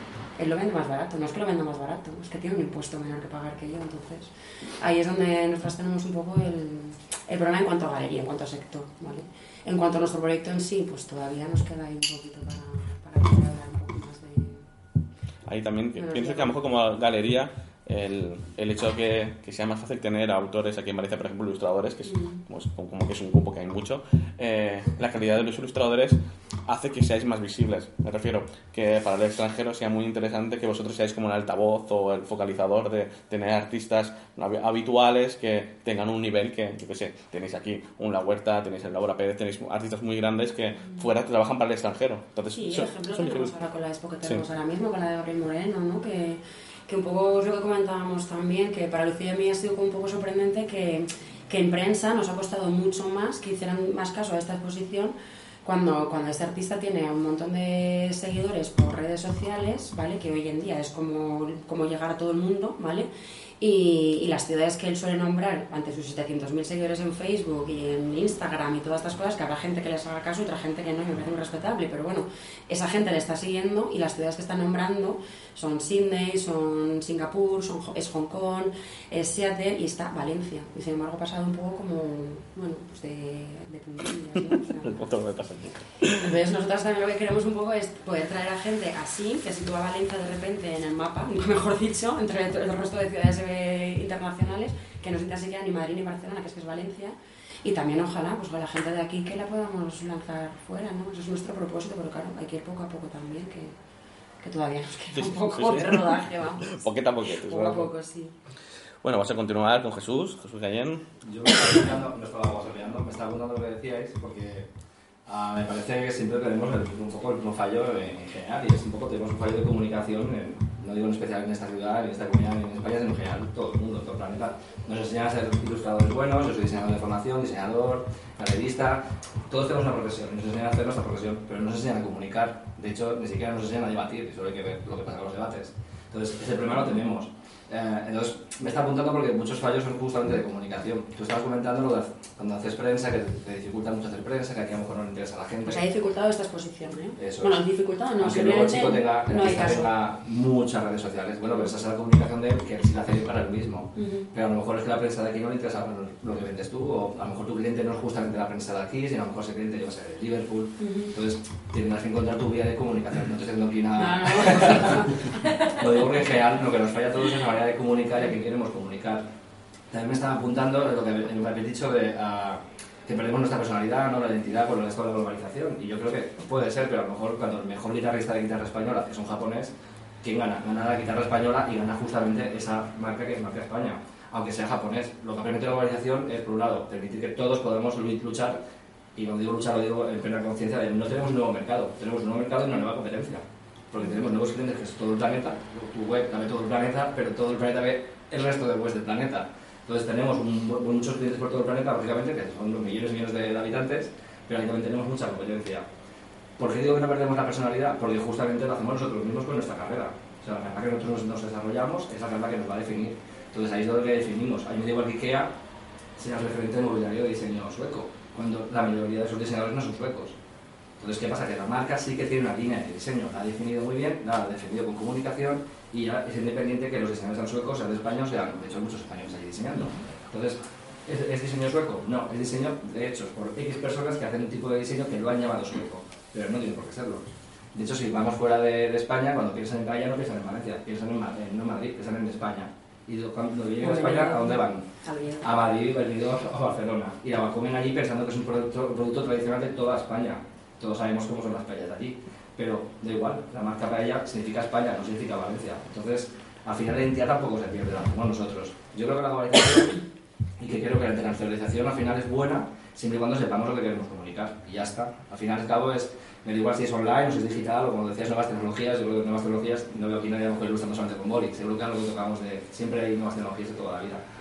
él lo vende más barato. No es que lo venda más barato, es que tiene un impuesto menor que pagar que yo. Entonces, ahí es donde nosotros tenemos un poco el, el problema en cuanto a galería, en cuanto a sector, ¿vale? En cuanto a nuestro proyecto en sí, pues todavía nos queda ahí un poquito para, para un poco más de... Ahí también pienso que a lo mejor como galería el, el hecho de que, que sea más fácil tener autores aquí en Valencia, por ejemplo, ilustradores, que es, como, es- como que es un grupo que hay mucho, eh, la calidad de los ilustradores hace que seáis más visibles. Me refiero que para el extranjero sea muy interesante que vosotros seáis como el altavoz o el focalizador de tener artistas hab- habituales que tengan un nivel que, yo qué sé, tenéis aquí un La Huerta, tenéis el Laura Pérez, tenéis artistas muy grandes que fuera trabajan para el extranjero. Entonces, Sí, son- ejemplos son tenemos increíbles. ahora con la expo que Sí. tenemos ahora mismo, con la de Gabriel Moreno, ¿no? Que, que un poco es lo que comentábamos también, que para Lucía y a mí ha sido como un poco sorprendente que, que en prensa nos ha costado mucho más que hicieran más caso a esta exposición cuando, cuando este artista tiene un montón de seguidores por redes sociales, ¿vale? Que hoy en día es como, como llegar a todo el mundo, ¿vale? Y, y las ciudades que él suele nombrar ante sus 700.000 seguidores en Facebook y en Instagram y todas estas cosas, que habrá gente que les haga caso y otra gente que no, me parece muy respetable, pero bueno, esa gente le está siguiendo y las ciudades que está nombrando son Sydney, son Singapur, son, es Hong Kong, es Seattle y está Valencia. Y sin embargo ha pasado un poco como, bueno, pues de, de puntillas, ¿no? O sea, entonces nosotros también lo que queremos un poco es poder traer a gente así, que sitúa Valencia de repente en el mapa, mejor dicho, entre el resto de ciudades eh, internacionales, que no sienta siquiera ni Madrid ni Barcelona, que es que es Valencia. Y también ojalá, pues con la gente de aquí que la podamos lanzar fuera, ¿no? Ese es nuestro propósito, pero claro, hay que ir poco a poco también, que, que todavía nos queda un poco sí, sí. de rodaje, vamos. Poquito a poquito. Poco a poco, sí. Bueno, vamos a continuar con Jesús, Jesús Gallén. Yo me estaba escuchando, no estaba guasopeando, me estaba contando lo que decíais porque ah, me parece que siempre tenemos el- un poco el mismo fallo en, en general y es un poco tenemos un fallo de comunicación, en- no digo en especial en esta ciudad, en esta comunidad, ni en España, sino en general todo el mundo, todo el planeta. Nos enseñan a ser ilustradores buenos, yo soy diseñador de formación, diseñador, galerista, todos tenemos una profesión, nos enseñan a hacer nuestra profesión, pero no nos enseñan a comunicar. De hecho, ni siquiera nos enseñan a debatir, y solo hay que ver lo que pasa con los debates. Entonces, ese problema lo tenemos. Eh, entonces, me está apuntando porque muchos fallos son justamente de comunicación. Tú estabas comentando lo de cuando haces prensa, que te dificulta mucho hacer prensa, que aquí a lo mejor no le interesa a la gente. Pues ha dificultado esta exposición, ¿eh? Eso bueno, es. dificultado no, Aunque luego el chico tenga, el no hay caso. tenga muchas redes sociales. Bueno, pero esa es la comunicación de que sí la hace para él mismo. Ujú. Pero a lo mejor es que la prensa de aquí no le interesa lo- que vendes tú, o a lo mejor tu cliente no es justamente la prensa de aquí, sino a lo mejor ese cliente, yo qué sé, de Liverpool. Entonces, tendrás que encontrar tu vía de comunicación. No te estoy aquí nada. No, no, Lo digo porque en general lo que nos falla a todos es la manera de comunicar y a qué queremos comunicar. También me estaba apuntando lo que me habéis dicho de ah, que perdemos nuestra personalidad, ¿no? la identidad por el resto de la globalización. Y yo creo que puede ser, pero a lo mejor cuando el mejor guitarrista de guitarra española es un japonés, ¿quién gana? Gana la guitarra española y gana justamente esa marca que es marca España, aunque sea japonés. Lo que permite la globalización es, por un lado, permitir que todos podamos lu- luchar Y cuando digo luchar, lo digo en plena conciencia de no tenemos un nuevo mercado, tenemos un nuevo mercado y una nueva competencia. Porque tenemos nuevos clientes que es todo el planeta, tu web la ve todo el planeta, pero todo el planeta ve el resto del web del planeta. Entonces tenemos un- muchos clientes por todo el planeta, lógicamente, que son los millones y millones de, de habitantes, pero también tenemos mucha competencia. ¿Por qué digo que no perdemos la personalidad? Porque justamente lo hacemos nosotros mismos con nuestra carrera. O sea, la carrera que nosotros nos desarrollamos es la carrera que nos va a definir. Entonces ahí es donde definimos. A mí me da igual que IKEA sea referente de mobiliario de diseño sueco, cuando la mayoría de sus diseñadores no son suecos. Entonces, ¿qué pasa? Que la marca sí que tiene una línea de diseño, la ha definido muy bien, la ha definido con comunicación y ya es independiente que los diseñadores sean suecos, sean o sean, de hecho, muchos españoles allí diseñando. Entonces, ¿es, es diseño sueco? No, es diseño de hechos por X personas que hacen un tipo de diseño que lo han llamado sueco, pero no tiene por qué serlo. De hecho, si vamos fuera de, de España, cuando piensan en Gaia no piensan en Valencia, piensan en, Ma- en- no en Madrid, piensan en España. Y cuando lleguen a España, ¿a dónde van? a Madrid, Benidorm o Barcelona. Y la comen allí pensando que es un producto, un producto tradicional de toda España. Todos sabemos cómo son las paellas de allí. Pero da igual, la marca paella significa España, no significa Valencia. Entonces, al final la identidad tampoco se pierde, como nosotros. Yo creo que la globalización, y que creo que la internacionalización al final es buena, siempre y cuando sepamos lo que queremos comunicar. Y ya está. Al final al cabo es, me da igual si es online o si es digital o como decías, nuevas tecnologías. Yo creo que nuevas tecnologías, no veo aquí nadie a lo mejor ilustrando solamente con Boric. Seguro que algo que tocamos de, siempre hay nuevas tecnologías de toda la vida.